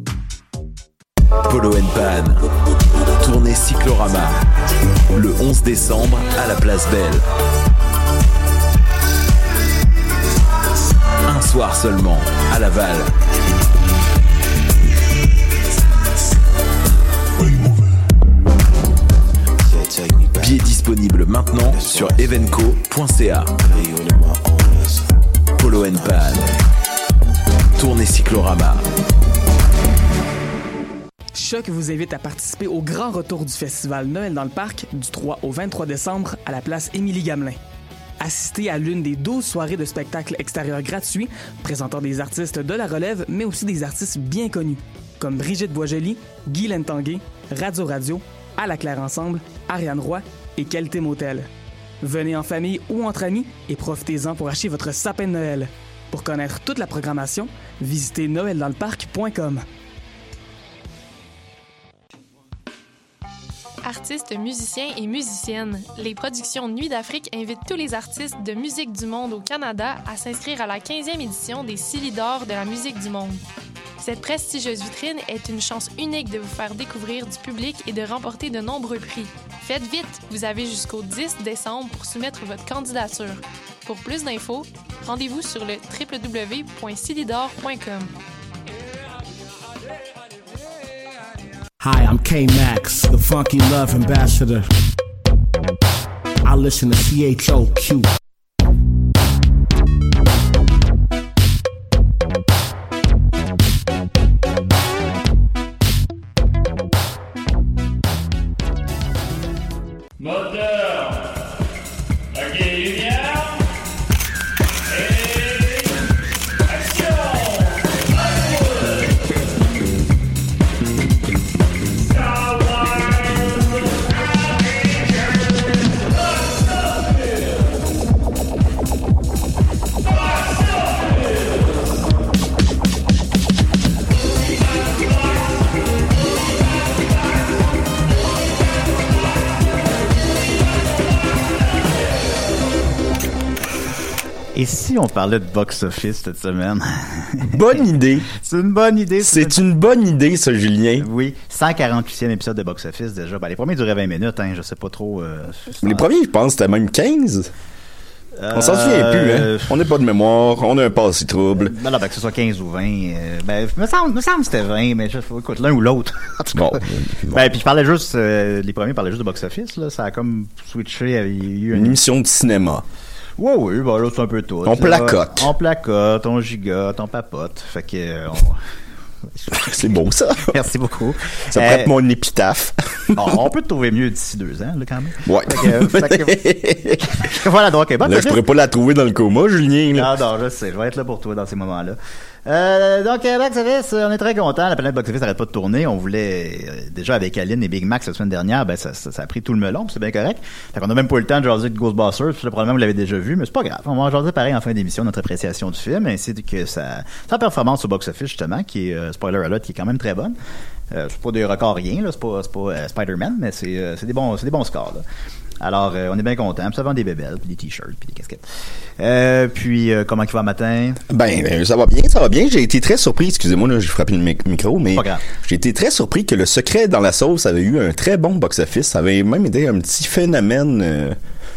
Polo Pan. Tournée Cyclorama. Le 11 décembre à la place Belle. Un soir seulement à Laval. Billets disponibles maintenant sur evenco.ca. Polo Pan. Tournée Cyclorama. Choc vous invite à participer au grand retour du festival Noël dans le parc du 3 au 23 décembre à la place Émilie Gamelin. Assistez à l'une des 12 soirées de spectacles extérieurs gratuits présentant des artistes de la relève mais aussi des artistes bien connus comme Brigitte Boisjoli, Guy Lentanguay, Radio Radio, À la Claire Ensemble, Ariane Roy et Qualité Motel. Venez en famille ou entre amis et profitez-en pour acheter votre sapin de Noël. Pour connaître toute la programmation, visitez noeldansleparc.com. Artistes, musiciens et musiciennes, les productions Nuit d'Afrique invitent tous les artistes de musique du monde au Canada à s'inscrire à la 15e édition des Silidor de la musique du monde. Cette prestigieuse vitrine est une chance unique de vous faire découvrir du public et de remporter de nombreux prix. Faites vite, vous avez jusqu'au 10 décembre pour soumettre votre candidature. Pour plus d'infos, rendez-vous sur le www.silidor.com. Hi, I'm K Max, the funky love ambassador. I listen to CHOQ. Et si on parlait de box-office cette semaine? Bonne idée. C'est une bonne idée. C'est une bonne idée, ça, Julien. Oui, 148e épisode de box-office déjà. Ben, les premiers duraient 20 minutes, hein, je sais pas trop. euh, Les premiers, je pense, c'était même 15. On s'en souvient plus, hein. On n'a pas de mémoire, on a un passé trouble. Ben là, ben, que ce soit 15 ou 20. euh, ben, me semble, me semble que c'était 20, mais je, écoute, l'un ou l'autre. En tout cas. Ben, puis je parlais juste, euh, les premiers parlaient juste de box-office, là. Ça a comme switché. Il y a eu Une émission de cinéma. Oui, oui, ben là, c'est un peu tout. On placote. On placote, on gigote, on papote. Fait que. euh, on- C'est beau, ça. Merci beaucoup. Ça Euh, prête mon épitaphe. bon, on peut te trouver mieux d'ici deux ans, là, quand même. Ouais. Fait que- fait que- voilà, donc, bon, Là, je pourrais pas la trouver dans le coma, Julien. là. Ah non, je sais, je vais être là pour toi dans ces moments-là. Euh, donc, euh, Box Office, euh, on est très content. La planète Box Office n'arrête pas de tourner. On voulait, euh, déjà avec Aline et Big Mac la semaine dernière, ben, ça, a pris tout le melon, c'est bien correct. Fait qu'on a même pas eu le temps de jaser de Ghostbusters, puis le problème, vous l'avez déjà vu, mais c'est pas grave. On va en jaser pareil en fin d'émission, notre appréciation du film, ainsi que sa, sa performance au Box Office, justement, qui est, euh, spoiler alert, qui est quand même très bonne. Euh, c'est pas des records rien, là, c'est pas, euh, Spider-Man, mais c'est, euh, des bons, des bons scores, là. Alors, euh, on est bien content. Puis ça vend des bébelles, puis des t-shirts, puis des casquettes. Euh, puis, euh, comment il va matin? Ben, ben, ça va bien, ça va bien. J'ai été très surpris, excusez-moi, là, j'ai frappé le mic- micro, mais j'ai été très surpris que le secret dans la sauce avait eu un très bon box-office. Ça avait même été un petit phénomène